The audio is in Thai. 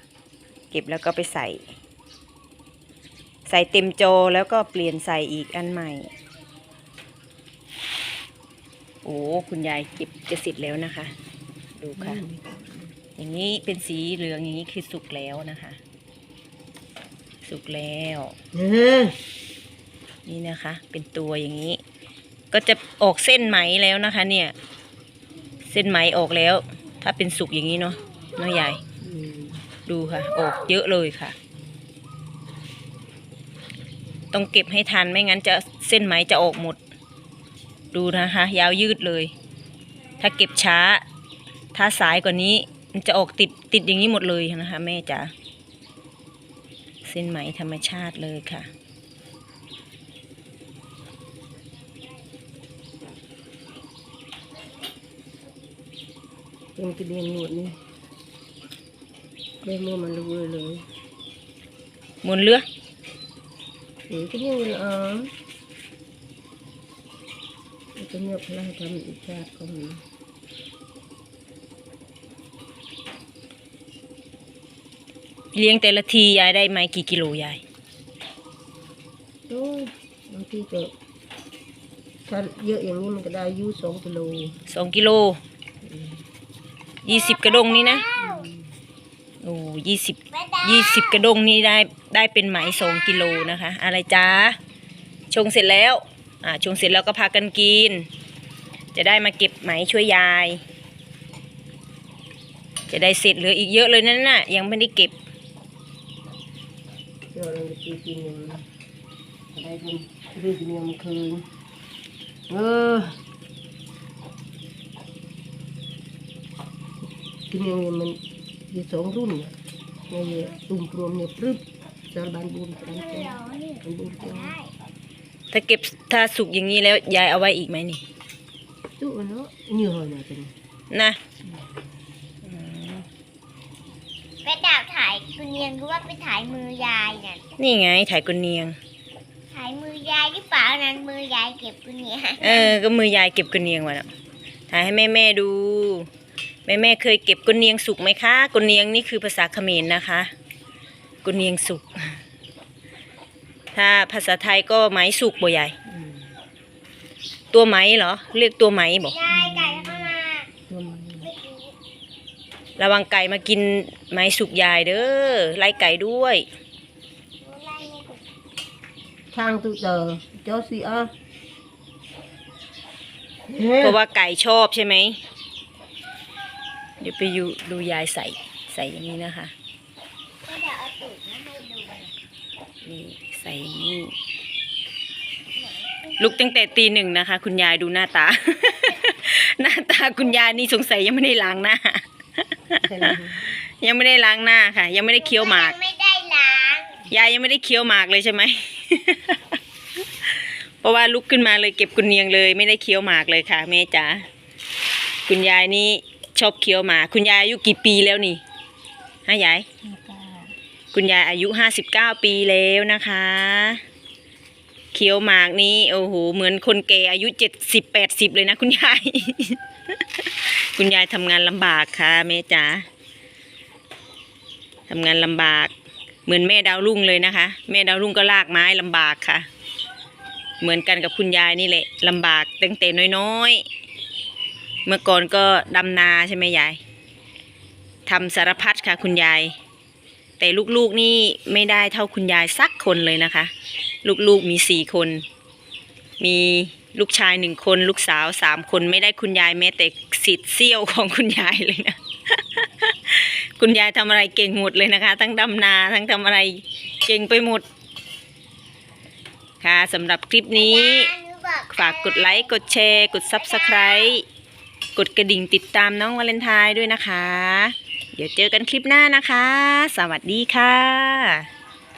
เก็บแล้วก็ไปใส่ ใส่เต็มโจแล้วก็เปลี่ยนใส่อีกอันใหม่ โอ้คุณยายเก็บจะเสร็จแล้วนะคะ ดูค่ะ อย่างนี้เป็นสีเหลืองอย่างนี้คือสุกแล้วนะคะ สุกแล้วเออนี่นะคะ เป็นตัวอย่างนี้ ก็จะออกเส้นไหมแล้วนะคะ เนี่ย เส้นไหมออกแล้ว ถ้าเป็นสุกอย่างนี้เนาะเน้อยใหญ่อืม ดูค่ะ ออกเยอะเลยค่ะ ต้องเก็บให้ทันไม่งั้นจะเส้นไหมจะออกหมด ดูนะคะ ยาวยืดเลย ถ้าเก็บช้า ถ้าสายกว่านี้ มันจะออกติดติดอย่างนี้หมดเลยนะคะ แม่จ๋าเส้นไหมธรรมชาติเลยค่ะเป็นกระเดียนหนวดนี่ ได้มือมันรู้เลยหมุนเรือเอ๋ก็ยังเออมันจะเงียบพลังทำอีกชาติก็มีเลี้ยงแต่ละทียายได้ไหมกี่กิโลยายโอ้ยบางทีก็ถ้าเยอะอย่างนี้มันก็ได้อายุสองกิโลสองกิโลยี่สิบกระดงนี่นะ โอ้ยี่สิบแม่ดายี่สิบกระดงนี่ได้ได้เป็นไหมสองกิโลนะคะ อะไรจ้าชงเสร็จแล้ว อ่าชงเสร็จแล้วก็พากันกิน จะได้มาเก็บไหมช่วยยาย จะได้เสร็จเหลืออีกเยอะเลยนั่นน่ะ ยังไม่ได้เก็บเดี๋ยวเราจะกินกินหนึ่งได้เป็นรีบเนียมคืนเออกินอย่างนี้มัน มีสองรุ่นเนี่ยเนี่ยตุ่มพรวมเนี่ยปรึบสารบานบุญกันเหรจ้ะอนี่บานบุญกันได้ถ้าเก็บถ้าสุกอย่างนี้แล้วยายเอาไว้อีกไหมนี่ตู้เนาะเหนื่อยนะจังนะแม่ดาวถ่ายคุณเนียงรู้ว่าไปถ่ายมือยายน่ะนี่ไงถ่ายกุนเนียง ถ่ายมือยายหรือเปล่านั้นมือยายเก็บคุณเนียงเออก็มือยายเก็บกุนเนียงมาแล้วถ่ายให้แม่แม่ๆดู แม่แม่ๆเคยเก็บกุนเนียงสุกไหมคะกุนเนียงนี่คือภาษาเขมรนะคะ กุนเนียงสุก ถ้าภาษาไทยก็ไหมสุกบ่ใหญ่อืมตัวไหมเหรอ เรียกตัวไหมบอกยายไก่เข้ามาตัวมันเมื่อกี้ระวังไก่มากินไหมสุกยายเด้อไล่ไก่ด้วยหนูไล่ไม่ถูกทางตู้เตอเจ้าสิอะเพราะว่าไก่ชอบใช่ไหม เดี๋ยวไปอยู่ดูยายใส่ใส่อย่างนี้นะคะนี่ใส่อย่างนี่ลุกตั้งแต่ตีหนึ่งนะคะ คุณยายดูหน้าตา หน้าตาคุณยายนี่สงสัยยังไม่ได้ล้างหน้า ยังไม่ได้ล้างหน้าค่ะ ยังไม่ได้เคี้ยวหมากยังไม่ได้ล้างยายยังไม่ได้เคี้ยวหมากเลยใช่ไหมเพราะว่าลุกขึ้นมาเลยเก็บกุนเนียงเลย ไม่ได้เคี้ยวหมากเลยค่ะแม่จ๋าคุณยายนี่ ชอบเคี้ยวหมากคุณยายอายุกี่ปีแล้วนี่ฮะยายคุณยายอายุห้าสิบเก้าปีแล้วนะคะคี้ยวหมากนี้โอ้โหเหมือนคนแก่อายุเจ็ดสิบแปดสิบเลยนะ คุณยาย คุณยายทำงานลำบากค่ะแม่จ๋าทำงานลำบาก เหมือนแม่ดาวรุ่งเลยนะคะ แม่ดาวรุ่งก็ลากไม้ลำบากค่ะ เหมือนกันกับคุณยายนี่แหละลำบากตั้งแต่น้อยๆ เมื่อก่อนก็ดำนาใช่ไหมยายทำสารพัดค่ะคุณยาย แต่ลูกๆนี่ไม่ได้เท่าคุณยายสักคนเลยนะคะ ลูกๆมีสี่คน มีลูกชายหนึ่งคน ลูกสาวสามคนไม่ได้คุณยายแม้แต่สิทธิ์เสี้ยวของคุณยายเลยนะคุณยายทำอะไรเก่งหมดเลยนะคะ ทั้งดำนาทั้งทำอะไรเก่งไปหมด ค่ะสำหรับคลิปนี้หนูบอกฝากกดไลค์ กดแชร์ กด Subscribe กดกระดิ่งติดตามน้องวาเลนไทน์ด้วยนะคะ เดี๋ยวเจอกันคลิปหน้านะคะ สวัสดีค่ะ